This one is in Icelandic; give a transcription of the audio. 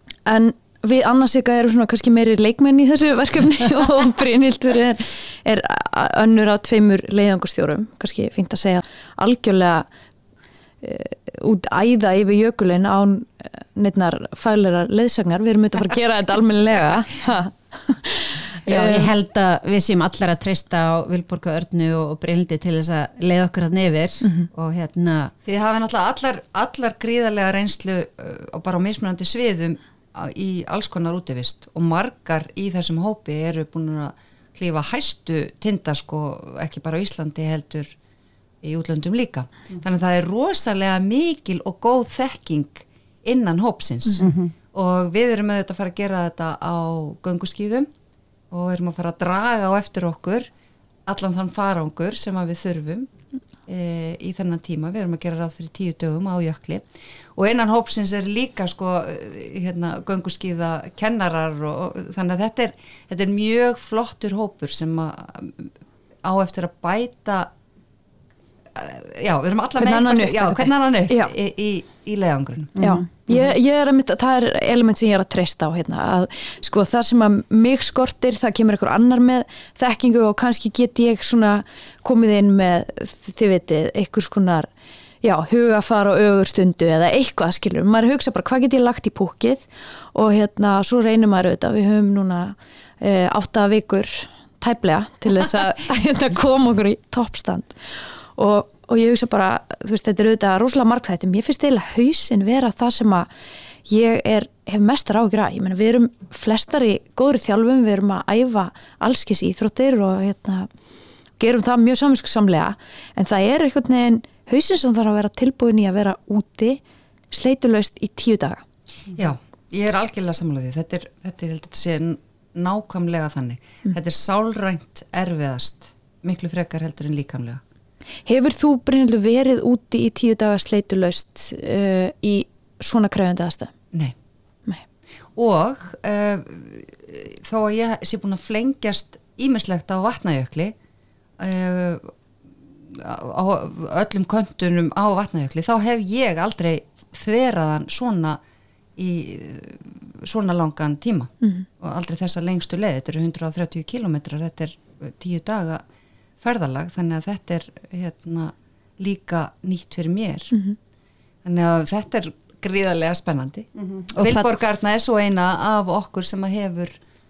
en við annars ykkar eru svona kannski meiri leikmenn í þessu verkefni og Brynhildur er, er önnur á tveimur leiðangustjórum, kannski fínt að segja. Algjörlega uh, út æða yfir jökulinn án neittnar fælerar leiðsagnar, við erum auðvitað að fara að gera þetta almennilega. Já, ég held að við séum allar að treysta á Vilborgu Örnu og Brynhildi til þess að leiða okkur að nefir mm -hmm. og hérna Þið hafa náttúrulega allar, allar gríðarlega reynslu og bara á mismunandi sviðum í alls konar útivist og margar í þessum hópi eru búin að klífa hæstu tinda sko ekki bara Íslandi heldur í útlöndum líka. Mm. Þannig að það er rosalega mikil og góð þekking innan hópsins mm -hmm. og við erum auðvitað að fara að gera þetta á gönguskýðum og erum að fara að draga á eftir okkur allan þann farangur sem við þurfum e, í þennan tíma, við erum að gera ráð fyrir tíu dögum á jökli og einan hópsins er líka sko hérna, gönguskíða kennarar og, og þannig að þetta er, þetta er mjög flottur hópur sem að, á eftir að bæta já, við erum alla með hvernig annan upp í, í, í leiðangrun Já, ég, ég er að mynda, það er element sem ég er að treysta á hérna, að sko það sem að mig skortir, það kemur einhver annar með þekkingu og kannski get ég svona komið inn með þið veitir, einhvers konar já, hugafar og ögur stundu eða eitthvað skilur, maður hugsa bara hvað get ég lagt í púkið og hérna svo reynir maður auðvitað, við höfum núna e, átta vikur tæplega til þess að hérna, koma okkur í toppstand. Og, og ég hugsa bara, þú veist, þetta er auðvitað rosalega markþættum, ég finnst eiginlega hausin vera það sem að ég er, hef mestar ágjur að, ég menna við erum flestar í góður þjálfum, við erum að æfa allskis íþróttir og hérna gerum það mjög saminsksamlega en það er einhvern veginn hausin sem þarf að vera tilbúin í að vera úti sleitulöst í tíu daga Já, ég er algjörlega samlega því þetta er, þetta er, þetta sé nákvæmlega þannig, mm. þetta er sálrænt erfiðast miklu frekar heldur en líkamlega Hefur þú Brynildur verið úti í tíu daga sleitulöst uh, í svona kræfandi aðstæð? Nei. Nei. Og uh, þó að ég sé búin að flengjast ímislegt á vatnajökli uh, öllum kontunum á vatnajökli þá hef ég aldrei þveraðan svona í svona langan tíma mm -hmm. og aldrei þessa lengstu leið, þetta eru 130 kilometrar, þetta er tíu daga ferðalag þannig að þetta er hérna, líka nýtt fyrir mér mm -hmm. þannig að þetta er gríðarlega spennandi mm -hmm. Vilborgarna er svo eina af okkur sem hefur